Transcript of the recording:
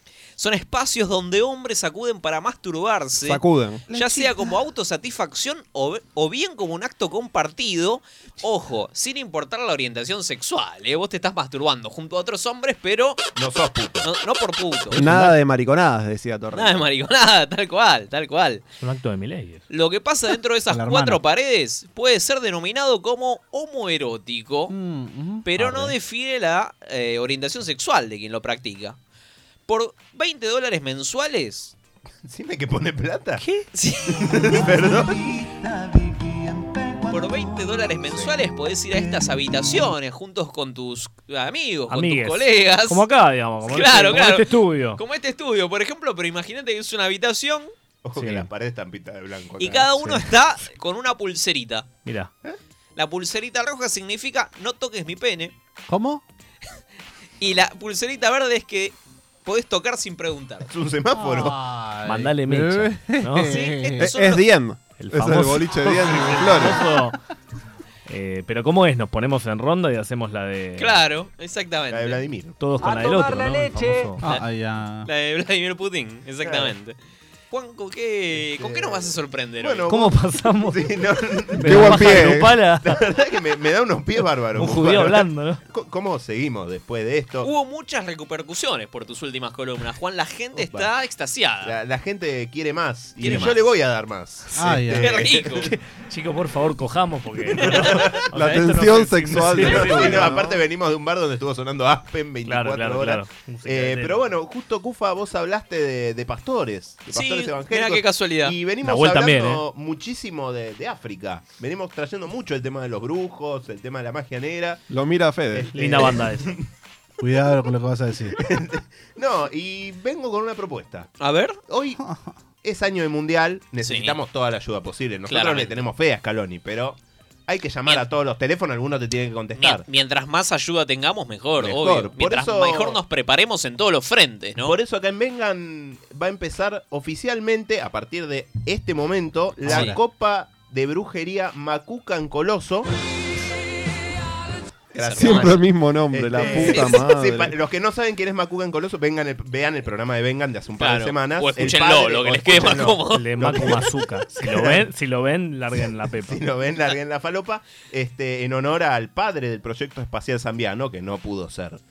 Son espacios donde hombres acuden para masturbarse. Sacuden. Ya sea como autosatisfacción o, be- o bien como un acto compartido. Ojo, sin importar la orientación sexual. ¿eh? Vos te estás masturbando junto a otros hombres, pero. No sos puto. No, por puto. Nada de mariconadas, decía Torres. Nada de mariconada, tal cual, tal cual. Un acto de Miley. Lo que pasa dentro de esas La hermana. cuatro paredes puede ser denominado como homoerótico, Mm. pero no define la eh, orientación sexual de quien lo practica. Por 20 dólares mensuales. Dime que pone plata. ¿Qué? Sí. Perdón. Por 20 dólares mensuales podés ir a estas habitaciones juntos con tus amigos, con Amigues. tus colegas. Como acá, digamos. Como, Claro, este, como claro. este estudio. Como este estudio, por ejemplo, pero imagínate que es una habitación Ojo que las paredes están pintadas de blanco. y acá. cada uno está con una pulserita. Mirá. La pulserita roja significa no toques mi pene. ¿Cómo? Y la pulserita verde es que podés tocar sin preguntar. Es un semáforo. Ah, Mandale mecha. ¿no? Sí, estos es son es los- Diem. El es famoso- el boliche de Diem y Flores. famoso- Eh, pero ¿cómo es? Nos ponemos en ronda y hacemos la de... Claro, exactamente. La de Vladimir. Todos con la del otro, ¿no? El famoso- Ah, ahí, ah. La de Vladimir Putin, exactamente. Juan, ¿con qué, ¿con qué nos vas a sorprender? Bueno, hoy? ¿Cómo pasamos? Sí, no, no. De la paja eh. grupal a- La verdad que me, me da unos pies bárbaros. ¿eh? Un judío hablando, ¿no? ¿Cómo seguimos después de esto? Hubo muchas repercusiones por tus últimas columnas, Juan. La gente está extasiada. La, la gente quiere más. Y Quiere yo más. le voy a dar más. Ay, Este, ah. ay. Chicos, por favor, cojamos porque... o La sea, esto no tensión se- sexual. sí, sí, sí, No, sí, no, no. aparte venimos de un bar donde estuvo sonando Aspen 24 Claro, claro, horas. claro. Música Eh, de pero bueno, justo Cufa, vos hablaste de, de pastores, de Sí, pastores evangélicos. mirá qué casualidad. Y venimos Nahuel hablando también, ¿eh? muchísimo de, de África. Venimos trayendo mucho el tema de los brujos, el tema de la magia negra. Lo mira Fede. Este, Linda banda esa. Cuidado con lo que vas a decir. No, y vengo con una propuesta. A ver. Hoy es año de mundial, necesitamos toda la ayuda posible. Nosotros Claramente. le tenemos fe a Scaloni, pero hay que llamar a todos los teléfonos, algunos te tienen que contestar. Mien- Mientras más ayuda tengamos, mejor, Mejor. obvio. Por Mientras eso- mejor nos preparemos en todos los frentes, ¿no? Por eso acá en Vengan va a empezar oficialmente, a partir de este momento, la Ahora. Copa de Brujería Macucan Coloso. Gracias. Siempre el mismo nombre, la Este, puta sí, madre. pa- los que no saben quién es Macucan Coloso, vengan el- vean el programa de Vengan de hace un par Claro, de semanas. o El escúchenlo, lo que o les quede más escúchenlo. cómodo. El de Macu Mazuka. Si lo ven, si lo ven, larguen la pepa. Si lo ven, larguen la falopa. Este, en honor al padre del proyecto espacial zambiano, que no pudo ser.